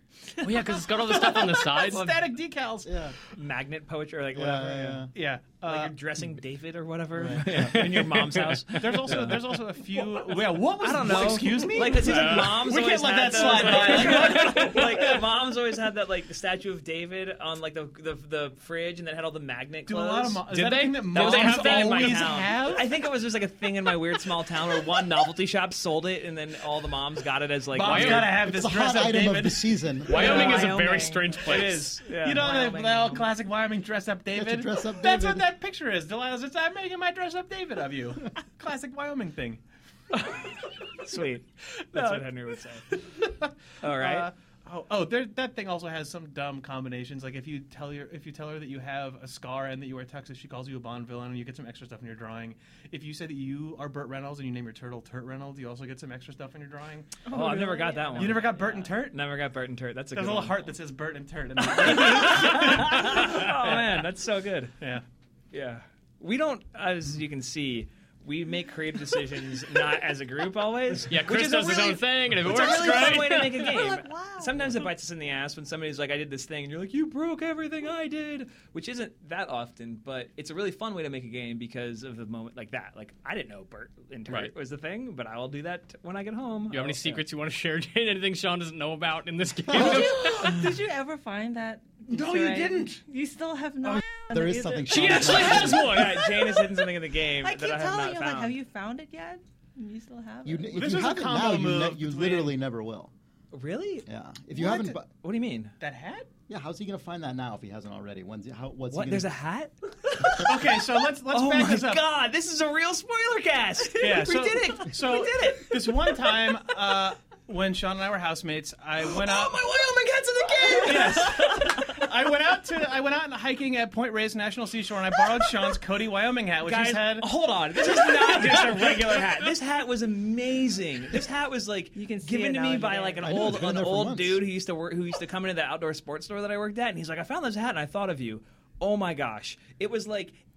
oh, yeah, because it's got all the stuff on the side. static decals. Yeah, Yeah, magnet poetry or like yeah, whatever. yeah, yeah. Like uh, you're dressing David or whatever Right. in your mom's house. there's also there's also a few. Yeah, what was? I don't what- know. excuse me. Like, it's just like moms. we can't always let had that slide those, like- Like, the moms always had that like the statue of David on like the the, the fridge, and then had all the magnet. Do a clothes. lot of mo- is Did that a they? thing that Did That moms was like a thing in my always town. have? I think it was just like a thing in my weird small town where one novelty shop sold it, and then all the moms got it as like. Mom's Wyoming- gotta have It's this the dress hot up, item of David. the season. Wyoming is a Wyoming. very strange place. It is. Yeah. You know the, Wyoming the old mom. classic Wyoming dress up David. dress up That's David. what that picture is. Delilah's. It's I'm making my dress up David of you. classic Wyoming thing. Sweet. That's what Henry would say. All right. Uh, Oh, oh, there, that thing also has some dumb combinations. Like if you tell your, if you tell her that you have a scar and that you wear tuxes, she calls you a Bond villain, and you get some extra stuff in your drawing. If you say that you are Burt Reynolds and you name your turtle Turt Reynolds, you also get some extra stuff in your drawing. Oh, I've never got that one. You never got Burt and Turt. Never got Burton Turt. That's a There's a good little one. heart that says Burt and Turt. And Oh man, that's so good. yeah, Yeah. We don't, as you can see, we make creative decisions not as a group always. Yeah, Chris which is a does his really- own thing, and if it It's a works, really fun great. way to make a game. like, wow. Sometimes it bites us in the ass when somebody's like, "I did this thing," and you're like, "You broke everything I did," which isn't that often, but it's a really fun way to make a game because of the moment like that. Like, I didn't know Bert and Turt Right. was the thing, but I will do that when I get home. Oh, you have any secrets you want to share, Jane? Anything Sean doesn't know about in this game? Did you, did you ever find that? No, Oh, Easter you egg? didn't. You still have not. Uh, There is something. she Sean- actually has one. Yeah, Jane is hidden something in the game I keep that I have telling not you, found. like, have you found it yet? And you still have You, it. if This is you a haven't now, combo you, ne- move you between- literally never will. really? Yeah. If you What? haven't, bu- What do you mean? that hat. yeah. How's he gonna find that now if he hasn't already? When's he, how? What's What? He gonna, There's a hat? Okay, so let's let's oh back my this up. god, this is a real spoiler cast. Yeah, we so- did it. So we did it. This one time uh, when Sean and I were housemates, I went Oh out. Wyoming cat's in the game. I went out to I went out and hiking at Point Reyes National Seashore, and I borrowed Sean's Cody Wyoming hat, which Guys, oh, he's had. hold on. This is not just a regular hat. This hat was amazing. This hat was like You can see given it to now me over by there. like an I know, it's old been an there for old months. dude who used to work who used to come into the outdoor sports store that I worked at, and he's like, I found this hat and I thought of you. Oh my gosh, it was like.